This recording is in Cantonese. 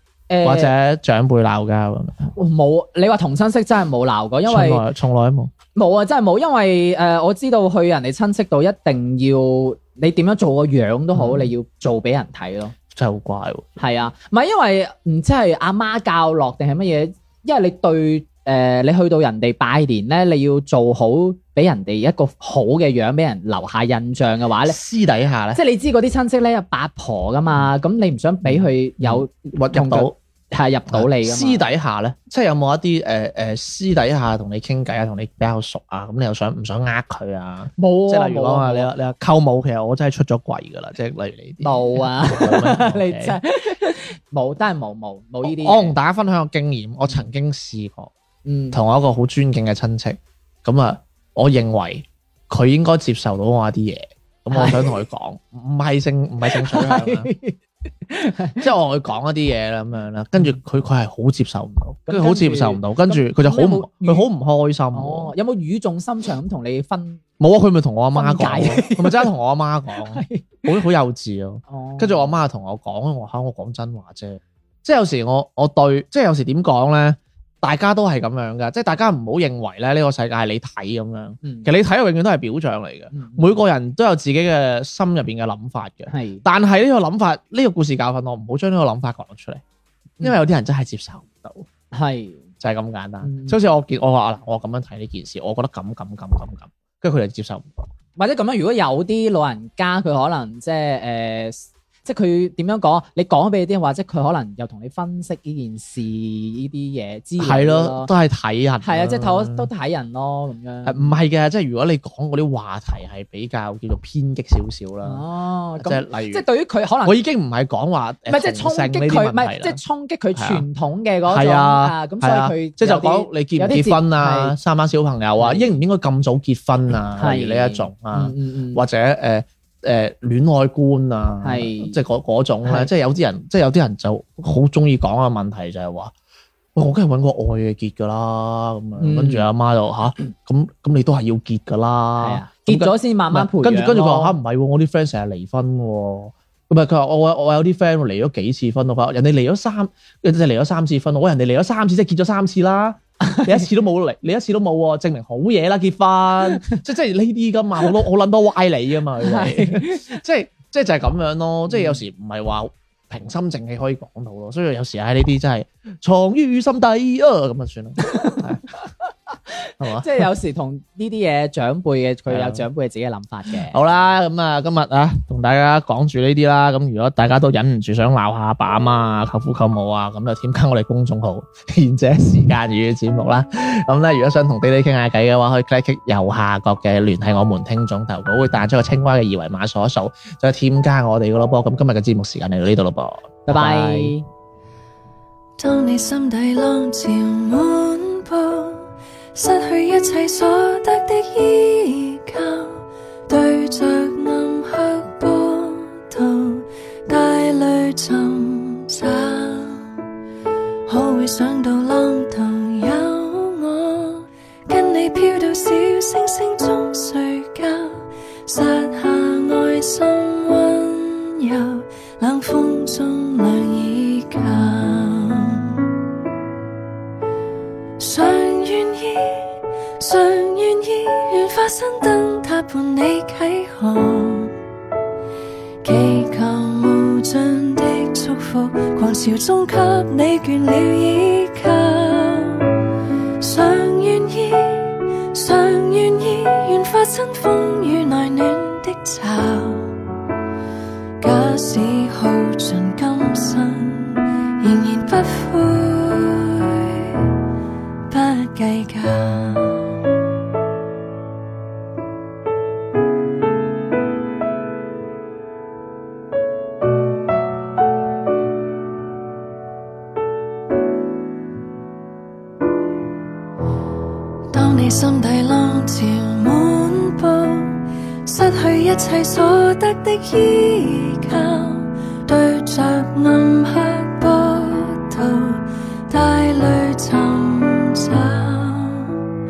誒或者長輩鬧交咁樣？冇，你話同親戚真係冇鬧過，因從為來從來都冇。冇啊，真係冇，因為誒、呃我知道去人哋親戚度一定要你點樣做個樣都好，嗯你要做俾人睇咯。真係好怪喎！係啊，唔係因為唔知係阿媽教落定係乜嘢，因為你對誒、呃你去到人哋拜年咧，你要做好俾人哋一個好嘅樣，俾人留下印象 嘅話咧。私底下咧，即係你知嗰啲親戚咧有八婆噶嘛，咁你唔想俾佢有入到係入到你噶私底下咧，即係有冇一啲誒誒私底下同你傾偈啊，同你比較熟啊，咁你又想唔想呃佢啊？冇即啊係例如冇講啊話你話你話舅母，其實我真係出咗櫃㗎啦，即係例如呢啲。冇啊，咁樣你 OK 真係 冇，真係冇冇冇呢啲嘢。我同大家分享個經驗，我曾經試過嗯同我一個好尊敬嘅親戚，咁啊，我認為佢應該接受到我一啲嘢，咁我想同佢講，唔係性唔係性取向啦，即係我同佢講一啲嘢啦咁樣啦，跟住佢佢係好接受唔到，咁跟住好接受唔到，跟住佢就好唔咁你佢有冇好唔開心 哦喎，，有冇語重心長咁同你分？冇啊，佢咪同我阿媽講分解，佢咪真係同我阿媽 講，好好幼稚啊！哦跟住我媽同我講，我嚇我講真話啫。即係有時我我對，即係有時點講咧，大家都係咁樣噶。即係大家唔好認為咧呢個世界係你睇咁樣。嗯其實你睇永遠都係表象嚟嘅，嗯每個人都有自己嘅心入邊嘅諗法嘅。係但係呢個諗法，呢、個故事教訓我唔好將呢個諗法講出嚟，嗯因為有啲人真係接受唔到，係就係咁簡單。嗯即係好似我見我話嗱，我咁樣睇呢件事，我覺得咁咁咁咁咁，跟住佢哋接受唔到。或者咁樣，如果有啲老人家佢可能即係誒，即係佢點樣講？你講俾佢啲，或者佢可能又同你分析呢件事呢啲嘢之類係咯，咯。都係睇人啦。係啊，即係睇都睇人咯，咁誒樣。唔係嘅，即係如果你講嗰啲話題係比較叫做偏激少少啦，哦，即係咁例即如，係對於佢可能我已經唔係講話唔唔係即係衝擊佢，唔係即係衝擊佢係啊傳統嘅嗰係種啊啊，咁係啊，所以佢即係就有啲講你結唔有啲結婚節啊，生唔生小朋友啊，係應唔應該咁早結婚啊，係例如呢一種啊嗯，嗯嗯，或者誒誒戀愛觀啊，係即係嗰嗰種咧，係即係有啲人即係有啲人就好中意講啊嘅問題就係話。喂，我梗係揾個愛嘅結㗎啦，咁樣嗯跟住阿媽就吓，咁咁你都係要結㗎係啦啊，，結咗先慢慢培養咯。跟住跟住佢 話啊嚇唔係喎，我啲 friend 成日離婚喎。咁啊咪佢話我我我有啲 friend 離咗幾次婚咯，佢話人哋離咗三，人哋離咗三次婚，我人哋離咗三次即係結咗三次啦， 你一次都冇離，你一次都冇喎，證明好嘢啦結婚， 即即係呢啲噶嘛，好多好撚多歪理噶嘛，佢哋 即係即係就係咁樣咯，即係有時唔係話平心靜氣可以講到咯，所以有時喺呢啲真係藏於心底啊咁啊算啦，係係嘛？即係有時同呢啲嘢長輩嘅，係佢啊有長輩自己嘅諗法嘅。好啦，咁啊，今日啊，同大家講住呢啲啦。咁如果大家都忍唔住想鬧下爸媽啊、舅父舅母啊，咁就添加我哋公眾號 「賢者時間與」節目啦。咁咧，如果想同 Daddy 傾下偈嘅話，可以 click click 右下角嘅聯繫我們聽眾投稿，會彈出個青蛙嘅二維碼掃一掃，再添加我哋嘅咯噃。咁今日嘅節目時間嚟到呢度咯噃。拜拜拜拜。当你心底浪潮满布，失去一切所得的依靠，对着暗黑波涛，带泪寻找，可会想到浪途有我，跟你飘到小星星中睡觉，撒下爱心温柔，冷风中亮依靠。常願意，常願意，願化身燈塔伴你啟航，祈求無盡的祝福，狂潮中給你倦了依靠。常願意，常願意，願化身風雨內暖的巢，假使耗盡今生。要不悔，不計較。當你心底浪潮滿布，失去一切所得的依靠，對着暗黑波濤，帶淚尋找。